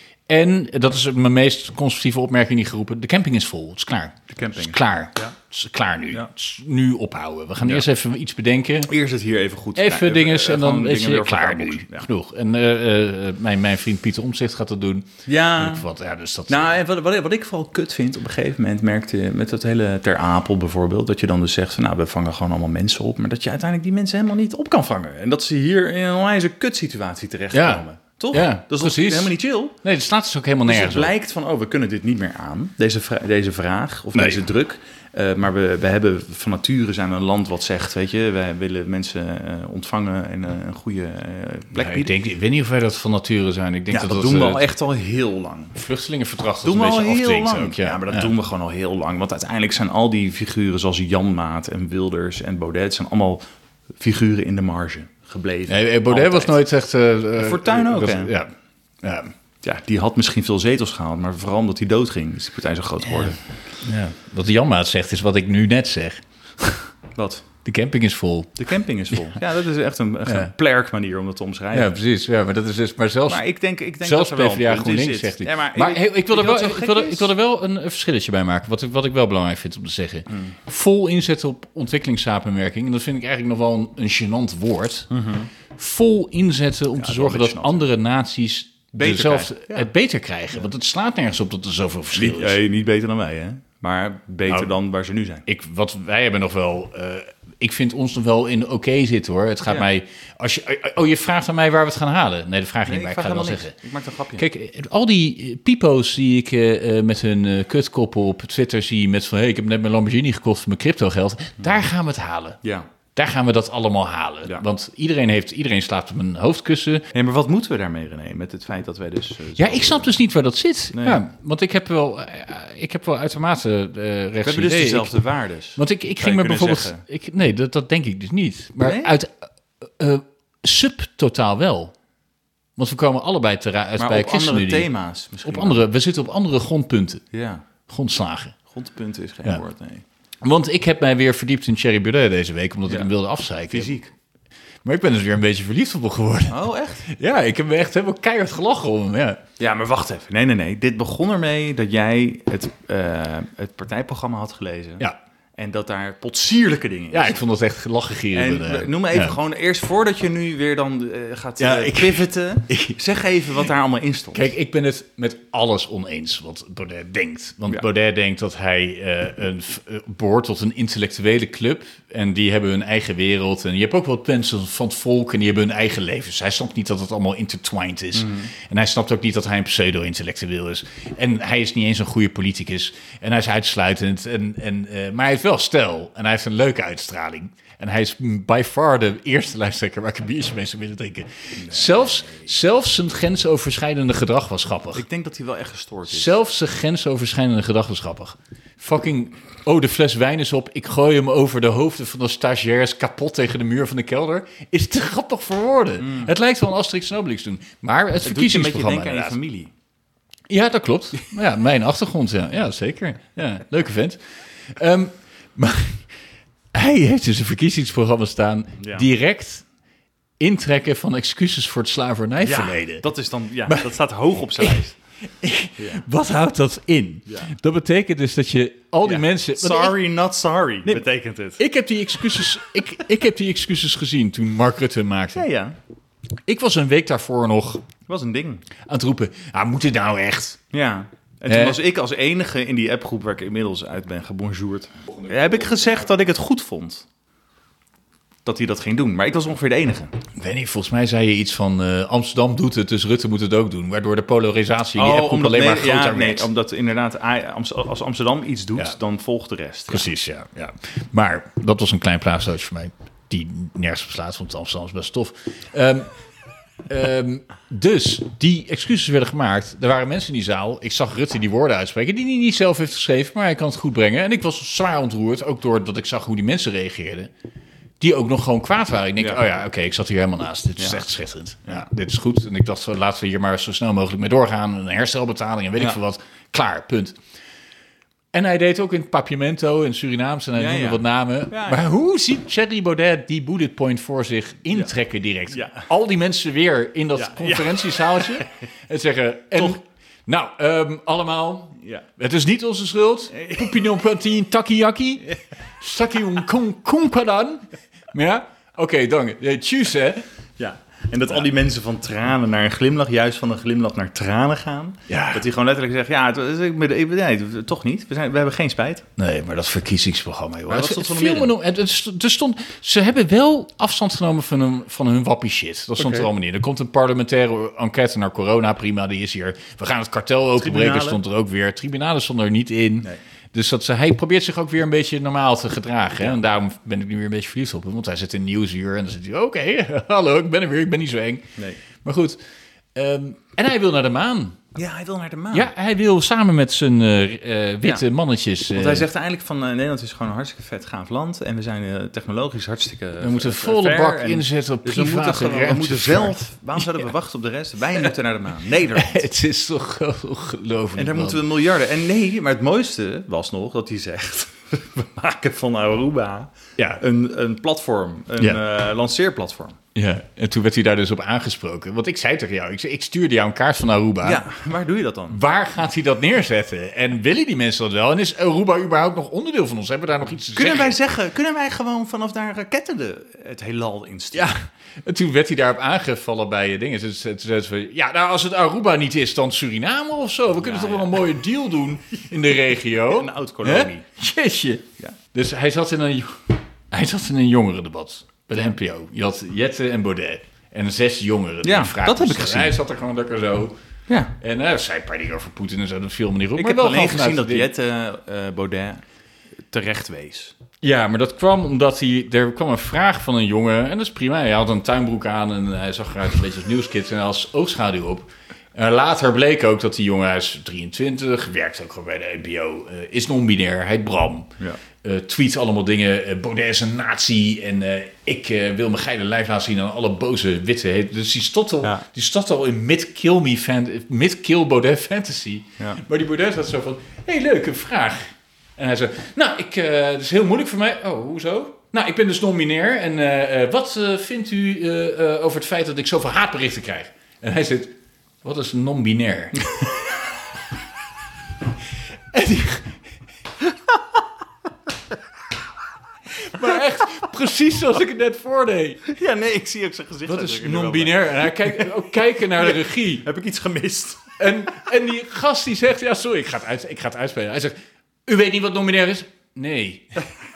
En, eh, dat is mijn meest conservatieve opmerking die geroepen, de camping is vol, het is klaar. De camping. Het is klaar. Het is klaar nu. Ja. Het is nu ophouden. We gaan eerst even iets bedenken. Eerst het hier even goed. Even Ja, dinges eh, en gewoon dan is dingen weer je op elkaar klaar nu. boksen. Ja. Genoeg. En eh, eh, mijn, mijn vriend Pieter Omtzigt gaat dat doen. Ja. Wat, ja, dus dat, Nou, en wat, wat, ik- wat ik vooral kut vind, op een gegeven moment merkte je met dat hele Ter Apel bijvoorbeeld, dat je dan dus zegt van nou, we vangen gewoon allemaal mensen op, maar dat je uiteindelijk die mensen helemaal niet op kan vangen. En dat ze hier in een onwijs kutsituatie terechtkomen. Ja. Toch? Ja, dat is toch precies. helemaal niet chill. Nee, dat staat dus ook helemaal Dus nergens het blijkt van, oh, we kunnen dit niet meer aan, deze, vra- deze vraag of Nee. deze druk. Eh, maar we, we hebben van nature zijn we een land wat zegt, weet je, wij willen mensen eh, ontvangen en eh, een goede eh, plek Nee, ik, bieden. denk, ik weet niet of wij dat van nature zijn. Ik denk Ja, dat, dat, doen we eh, al echt al heel lang. het Vluchtelingenverdrag dat doen we een al beetje heel afdwingt lang. ook, ja. ja. maar dat Ja. doen we gewoon al heel lang. Want uiteindelijk zijn al die figuren zoals Janmaat en Wilders en Baudet... zijn allemaal figuren in de marge gebleven. Nee, eh, Baudet Altijd. was nooit echt... eh, eh, Fortuyn ook, dat- hè? Ja. Ja. Ja, die had misschien veel zetels gehaald... maar vooral omdat hij doodging is die partij zo groot geworden. ja. Wat Janmaat zegt is wat ik nu net zeg. Wat? De camping is vol. De camping is vol. Ja, dat is echt een, echt Ja. een plerk manier om dat te omschrijven. Ja, precies. Ja, maar, dat is dus, maar zelfs, Maar ik denk, ik denk zelfs dat er wel PvdA een punt in GroenLinks zit. zegt hij. Ja, maar heel- ik, wil weet je wat er wel, zo ik, gek wil er, is? ik wil er wel een, een verschilletje bij maken. Wat ik, wat ik wel belangrijk vind om te zeggen. Mm. Vol inzetten op ontwikkelingssamenwerking. En dat vind ik eigenlijk nog wel een, een gênant woord. Mhm. Vol inzetten om te is wel zorgen een dat beetje andere naties... Beter dezelfde, krijgen, ja. het beter krijgen. Want het slaat nergens op dat er zoveel verschil Niet, is. eh, niet beter dan wij, hè? Maar beter Nou, dan waar ze nu zijn. ik, wat wij hebben nog wel. eh, ik vind ons nog wel in oké zitten hoor. Het gaat Ja. mij. Als je, oh, je vraagt aan mij waar we het gaan halen. Nee, dat vraag je niet, maar ik, ga het wel zeggen. Ik maak een grapje. Kijk, eh, al die eh, pipo's die ik eh, eh, met hun eh, kutkoppen op Twitter zie. met van hé, hey, ik heb net mijn Lamborghini gekocht voor mijn cryptogeld. Daar gaan we het halen. Hmm. Ja. Daar gaan we dat allemaal halen. Ja. Want iedereen, heeft, iedereen slaapt op een hoofdkussen. Nee, maar wat moeten we daarmee, René? Met het feit dat wij dus... eh, Ja, zo- ik snap dus niet waar dat zit. Nee. Ja, want ik heb wel, eh, ik heb wel uitermate eh rechts We hebben dus idee. Ik- dezelfde waardes. Want ik, ik je ging me kunnen bijvoorbeeld. zeggen. Ik, nee, dat, dat denk ik dus niet. Maar Nee? uit eh, eh, subtotaal wel. Want we komen allebei te ra- uit Maar bij op andere ChristenUnie. thema's misschien. Op andere, we zitten op andere grondpunten, wel. Ja, grondslagen. grondpunten is geen Ja. woord, nee. Want ik heb mij weer verdiept in Thierry Baudet deze week, omdat Ja. ik hem wilde afzeiken. Fysiek. Maar ik ben dus weer een beetje verliefd op hem geworden. Oh, echt? Ja, ik heb me echt helemaal keihard gelachen om hem. Ja. Ja, maar wacht even. Nee, nee, nee. Dit begon ermee dat jij het, eh, het partijprogramma had gelezen. Ja. En dat daar potsierlijke dingen in ja, ik zitten. vond dat echt lachgegierig. En eh, noem maar even gewoon, eerst voordat je nu weer dan eh, gaat Ja, eh, ik- pivoten, zeg even wat daar allemaal in stond. Kijk, ik ben het met alles oneens wat Baudet denkt. Want Ja. Baudet denkt dat hij eh, een f- eh, behoort tot een intellectuele club. En die hebben hun eigen wereld. En je hebt ook wat mensen van het volk en die hebben hun eigen levens. Hij snapt niet dat het allemaal intertwined is. En hij snapt ook niet dat hij een pseudo-intellectueel is. En hij is niet eens een goede politicus. En hij is uitsluitend. En, en, eh, maar hij heeft wel stijl. En hij heeft een leuke uitstraling. En hij is by far de eerste lijsttrekker waar ik een biertje mee zou willen drinken. Zelfs, zelfs zijn grensoverschrijdende gedrag was grappig. Ik denk dat hij wel echt gestoord is. Zelfs zijn grensoverschrijdende gedachten grappig. Fucking, oh, de fles wijn is op. Ik gooi hem over de hoofden van de stagiairs kapot tegen de muur van de kelder. Is te grappig voor woorden. Het lijkt wel een Asterix en Obelix doen. Maar het Mm. Het doet je een beetje verkiezingsprogramma denken aan je inderdaad. familie. Ja, dat klopt. Maar Ja, mijn achtergrond, ja. Ja, zeker. Ja, leuke vent. Ehm, maar hij heeft dus een verkiezingsprogramma staan... Ja. direct intrekken van excuses voor het slavernijverleden. dat is dan, ja, dat staat hoog op zijn lijst. Wat houdt dat in? Dat betekent dus dat je al die Ja. mensen... want ik- Sorry, not sorry, betekent het. Ik heb die excuses, ik, ik heb die excuses gezien toen Mark Rutte hem maakte. Ja, ja. Ik was een week daarvoor nog Dat was een ding. aan het roepen. Ah, moet dit nou echt? Ja. En toen Eh. was ik als enige in die appgroep waar ik inmiddels uit ben gebonjourd. Heb ik gezegd dat ik het goed vond. Dat hij dat ging doen. Maar ik was ongeveer de enige. Ik weet niet, volgens mij zei je iets van eh, Amsterdam doet het, dus Rutte moet het ook doen. Waardoor de polarisatie Oh, in die appgroep alleen maar nee, ja, groter nee, werd. omdat inderdaad, A- Amst- als Amsterdam iets doet, Ja. dan volgt de rest. Precies, ja, ja. Maar dat was een klein plaatsdoosje voor mij. Die nergens beslaat, want Amsterdam is best tof. Ehm, ehm, dus die excuses werden gemaakt. Er waren mensen in die zaal. Ik zag Rutte die woorden uitspreken. Die hij niet zelf heeft geschreven, maar hij kan het goed brengen. En ik was zwaar ontroerd. Ook door dat ik zag hoe die mensen reageerden. Die ook nog gewoon kwaad waren. Ik denk, Ja. oh ja, oké, ik zat hier helemaal naast. Dit is Ja. echt schitterend. Ja, dit is goed. En ik dacht, laten we hier maar zo snel mogelijk mee doorgaan. Een herstelbetaling en weet ik Ja. veel wat. Klaar, punt. En hij deed ook in Papiamento in Surinaams en hij Ja, noemde ja. wat namen. ja. Maar hoe ziet Thierry Baudet die bullet point voor zich intrekken direct? Ja. Al die mensen weer in dat Ja. conferentiezaaltje en zeggen... En, Nou, ehm, allemaal, Ja. het is niet onze schuld. Poepino Pantin Takiyaki. Sakion Konkadan. Ja, oké, dank. Eh, Tjus, hè. Ja. En dat al die mensen van tranen naar een glimlach, juist van een glimlach naar tranen gaan. Ja. Dat die gewoon letterlijk zeggen, ja, het, was- ik ben- ik ben- nee, toch niet. We, zijn, we hebben geen spijt. Nee, maar dat verkiezingsprogramma, joh. Maar wat Het- stond het van de viel me nog- het- het st- er stond, ze hebben wel afstand genomen van hun, van hun wappie shit. Dat stond er allemaal in. Er komt een parlementaire enquête naar corona, prima, die is hier. We gaan het kartel openbreken, Tribunalen. stond er ook weer. Tribunalen stonden er niet in. Dus dat ze, hij probeert zich ook weer een beetje normaal te gedragen. Hè? En daarom ben ik nu weer een beetje verliefd op hem. Want hij zit in Nieuwsuur en dan zit hij... Oké, hallo, ik ben er weer. Ik ben niet zo eng. Nee. Maar goed. ehm, en hij wil naar de maan. Ja, hij wil naar de maan. Ja, hij wil samen met zijn eh, eh, witte Ja. mannetjes... eh, Want hij zegt eigenlijk van eh, Nederland is gewoon een hartstikke vet gaaf land. En we zijn eh, technologisch hartstikke. eh, We moeten volle bak inzetten op Dus we private moeten, gewoon, we moeten ruimtevaart. zelf. Waarom zouden we wachten op de rest? Wij moeten naar de maan. Nederland. Het is toch ongelooflijk. En daar man. moeten we miljarden. En nee, maar het mooiste was nog dat hij zegt. We maken van Aruba Ja. een, een platform, een Ja. eh, lanceerplatform. ja, en toen werd hij daar dus op aangesproken. Want ik zei tegen jou, ik, zei, ik stuurde jou een kaart van Aruba. Ja, waar doe je dat dan? Waar gaat hij dat neerzetten? En willen die mensen dat wel? En is Aruba überhaupt nog onderdeel van ons? Hebben we daar nog iets te Kunnen wij zeggen? zeggen, kunnen wij gewoon vanaf daar raketten de, het heelal insturen? Ja, en toen werd hij daarop aangevallen bij eh, dingen. Toen toen zeiden ze van, ja, nou als het Aruba niet is, dan Suriname of zo. We kunnen toch wel een mooie deal doen in de regio. Een oud-kolonie. Hè? Jeetje. Ja. Dus hij zat in een, jo- hij zat in een jongerendebat bij de NPO. Je had Jette en Baudet. En zes jongeren. die Ja, een vraag dat heb ik stelden. gezien. Hij zat er gewoon lekker zo. ja. En hij zei een paar dingen over Poetin en zo. Dat viel me niet op. Ik maar heb wel alleen gewoon vanuit gezien dat dit- Jette eh, Baudet terecht wees. Ja, maar dat kwam omdat hij... Er kwam een vraag van een jongen. En dat is prima. Hij had een tuinbroek aan en eh, hij zag eruit een beetje als nieuwskid. En hij had oogschaduw op. En later bleek ook dat die jongen, hij is 23, werkt ook gewoon bij de NPO, eh, is non-binair, hij heet Bram. Ja. Eh, tweet allemaal dingen, eh, Baudet is een nazi en eh, ik eh, wil mijn geile lijf laten zien aan alle boze witte. he- Dus die stond al, Ja. die stond al in mid-kill me fan, mid-kill Baudet fantasy. Ja. Maar die Baudet zat zo van, hey, leuke vraag. En hij zei, nou, ik, eh, het is heel moeilijk voor mij. Oh, hoezo? Nou, ik ben dus non-binair. En eh, eh, wat eh, vindt u eh, eh, over het feit dat ik zoveel haatberichten krijg? En hij zegt, wat is non-binair? en die... maar echt, precies zoals ik het net voordeed. Ja, nee, ik zie ook zijn gezicht. Wat is natuurlijk er wel non-binair? En hij kijkt ook kijken naar de regie. bij. Heb ik iets gemist? En, en die gast die zegt, ja sorry, ik ga, het uit, ik ga het uitspelen. Hij zegt, u weet niet wat nominair is? Nee.